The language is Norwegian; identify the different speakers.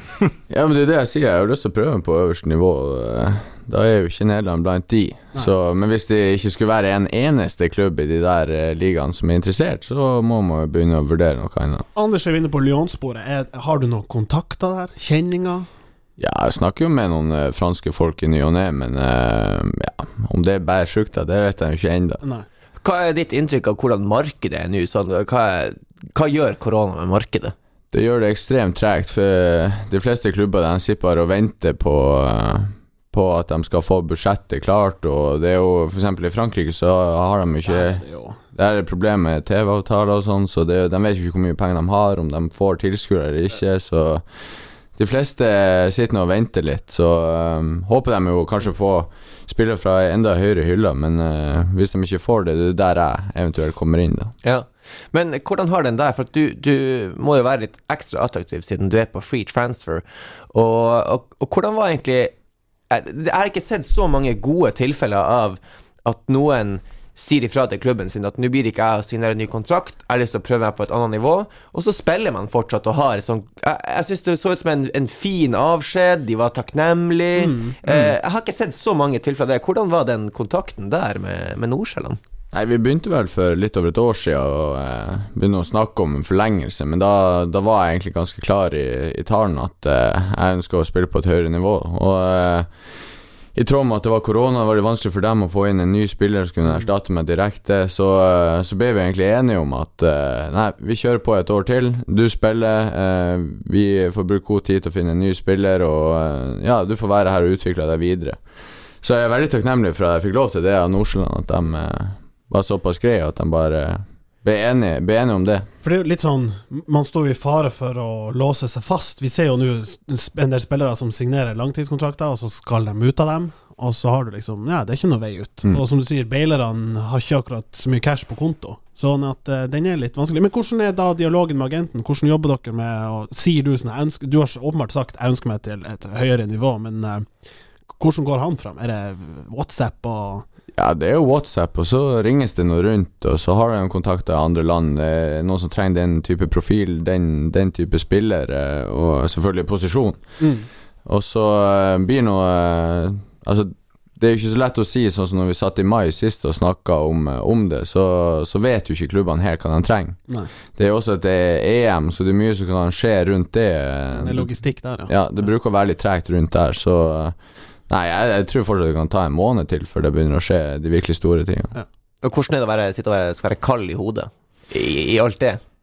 Speaker 1: Ja, men det er det jeg sier. Jeg har jo lyst til å prøve den på øverste nivå. og, eh, Da er jo ikke Nederland blant de. Så, men hvis det ikke skulle være en eneste klubb i de der eh, ligaene som er interessert, så må man jo begynne å vurdere noe annet.
Speaker 2: Anders er jo inne på Lyon-sporet. Er- Har du noen kontakter der? Kjenninger?
Speaker 1: Ja, jeg snakker jo med noen eh, franske folk i ny og ne, men eh, ja, om det bærer frukter, det vet jeg jo ikke ennå.
Speaker 2: Nei.
Speaker 3: Hva er ditt inntrykk av hvordan markedet er nå? Sånn, hva, er, hva gjør korona med markedet?
Speaker 1: Det gjør det ekstremt tregt, for eh, de fleste klubber de sitter bare og venter på, eh, på at de skal få budsjettet klart, og det er jo f.eks. i Frankrike så har de jo ikke
Speaker 2: Nei, det er jo-
Speaker 1: Det her er et problem med TV-avtaler og sånn, så det, de vet jo ikke hvor mye penger de har, om de får tilskuere eller ikke, så de fleste sitter nå og venter litt, så eh, håper de jo kanskje få spillere fra ei enda høyere hylle, men eh, hvis de ikke får det, det er der jeg eventuelt kommer inn, da.
Speaker 3: Ja. Men hvordan har den der? For at du, du må jo være litt ekstra attraktiv siden du er på free transfer. Og, og, og hvordan var egentlig eh, Jeg har ikke sett så mange gode tilfeller av at noen sier ifra til klubben sin at nå blir ikke jeg å signere en ny kontrakt, jeg har lyst til å prøve meg på et annet nivå, og så spiller man fortsatt og har et sånt Jeg, jeg syns det så ut som en, en fin avskjed, de var takknemlige Eh, Jeg har ikke sett så mange tilfeller der. Hvordan var den kontakten der med, med Nordsjælland?
Speaker 1: Nei, Vi begynte vel for litt over et år siden å eh, begynne å snakke om en forlengelse, men da, da var jeg egentlig ganske klar i, i talen at eh, jeg ønsker å spille på et høyere nivå. Og eh, i tråd med at det var korona, var det vanskelig for dem å få inn en ny spiller som kunne erstatte meg direkte, så, eh, så ble vi egentlig enige om at eh, nei, vi kjører på et år til, du spiller, eh, vi får bruke god tid til å finne en ny spiller, og eh, ja, du får være her og utvikle deg videre. Så jeg er veldig takknemlig for at jeg fikk lov til det av Nordsjælland, at de eh, var såpass greie at de bare ble enige, ble enige om det.
Speaker 2: For det er jo litt sånn Man står jo i fare for å låse seg fast. Vi ser jo nå en del spillere som signerer langtidskontrakter, og så skal de ut av dem. Og så har du liksom Ja, det er ikke noe vei ut.
Speaker 1: Mm.
Speaker 2: Og som du sier, bailerne har ikke akkurat så mye cash på konto. Sånn at eh, den er litt vanskelig. Men hvordan er da dialogen med agenten? Hvordan jobber dere med å Sier du sånn jeg ønsker, Du har så åpenbart sagt 'jeg ønsker meg til et høyere nivå', men eh, hvordan går han fram? Er det WhatsApp og
Speaker 1: Ja, det er jo WhatsApp, og så ringes det noe rundt, og så har de kontakter i andre land. Det er noen som trenger den type profil, den, den type spiller, eh, og selvfølgelig posisjon.
Speaker 2: Mm.
Speaker 1: Og så eh, blir nå eh, Altså, det er jo ikke så lett å si, sånn som når vi satt i mai sist og snakka om, eh, om det, så, så vet jo ikke klubbene helt hva de trenger.
Speaker 2: Nei.
Speaker 1: Det er jo også et eh, EM, så det er mye som kan skje rundt det. eh,
Speaker 2: Det er logistikk der, ja.
Speaker 1: Ja, det bruker å være litt tregt rundt der, så eh, Nei, jeg, jeg tror fortsatt det kan ta en måned til før det begynner å skje de virkelig store tingene.
Speaker 3: Og hvordan er det å være, sitte og være, skal være kald i hodet i, i alt det?